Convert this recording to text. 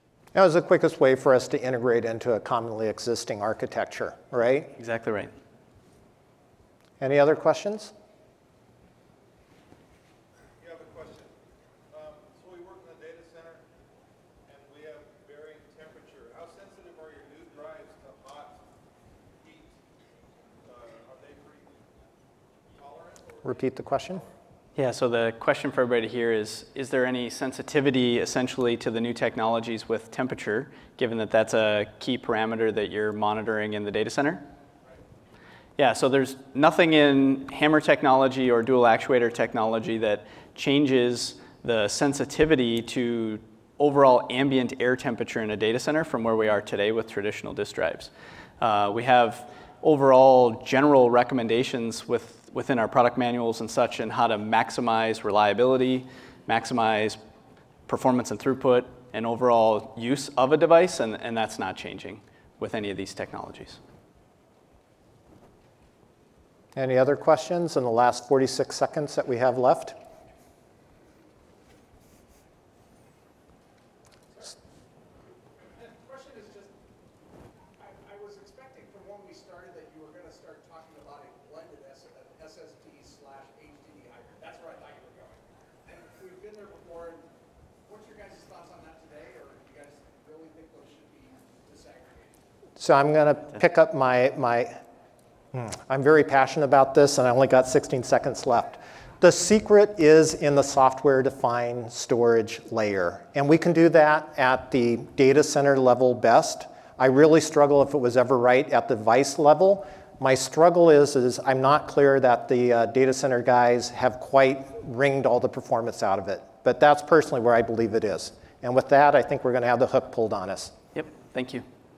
That was the quickest way for us to integrate into a commonly existing architecture, right? Exactly right. Any other questions? You have a question. Um, so we work in the data center, and we have varying temperature. How sensitive are your new drives to hot heat? Uh, are they pretty tolerant? Or? Repeat the question. Yeah, so the question for everybody here is, is there any sensitivity essentially to the new technologies with temperature, given that that's a key parameter that you're monitoring in the data center? Yeah, so there's nothing in HAMR technology or dual actuator technology that changes the sensitivity to overall ambient air temperature in a data center from where we are today with traditional disk drives. Uh, we have overall general recommendations with, within our product manuals and such and how to maximize reliability, maximize performance and throughput, and overall use of a device, and, and that's not changing with any of these technologies. Any other questions in the last 46 seconds that we have left? The question is just, I, I was expecting from when we started that you were gonna start talking about a blended S- uh, SSD slash HDD hybrid. That's where I thought you were going. And we've been there before, and what's your guys' thoughts on that today, or do you guys really think those should be disaggregated? So I'm going to pick up my, my, hmm, I'm very passionate about this, and I only got 16 seconds left. The secret is in the software-defined storage layer, and we can do that at the data center level best. I really struggle if it was ever right at the device level. My struggle is, is I'm not clear that the uh, data center guys have quite wringed all the performance out of it. But that's personally where I believe it is. And with that, I think we're going to have the hook pulled on us. Yep, thank you.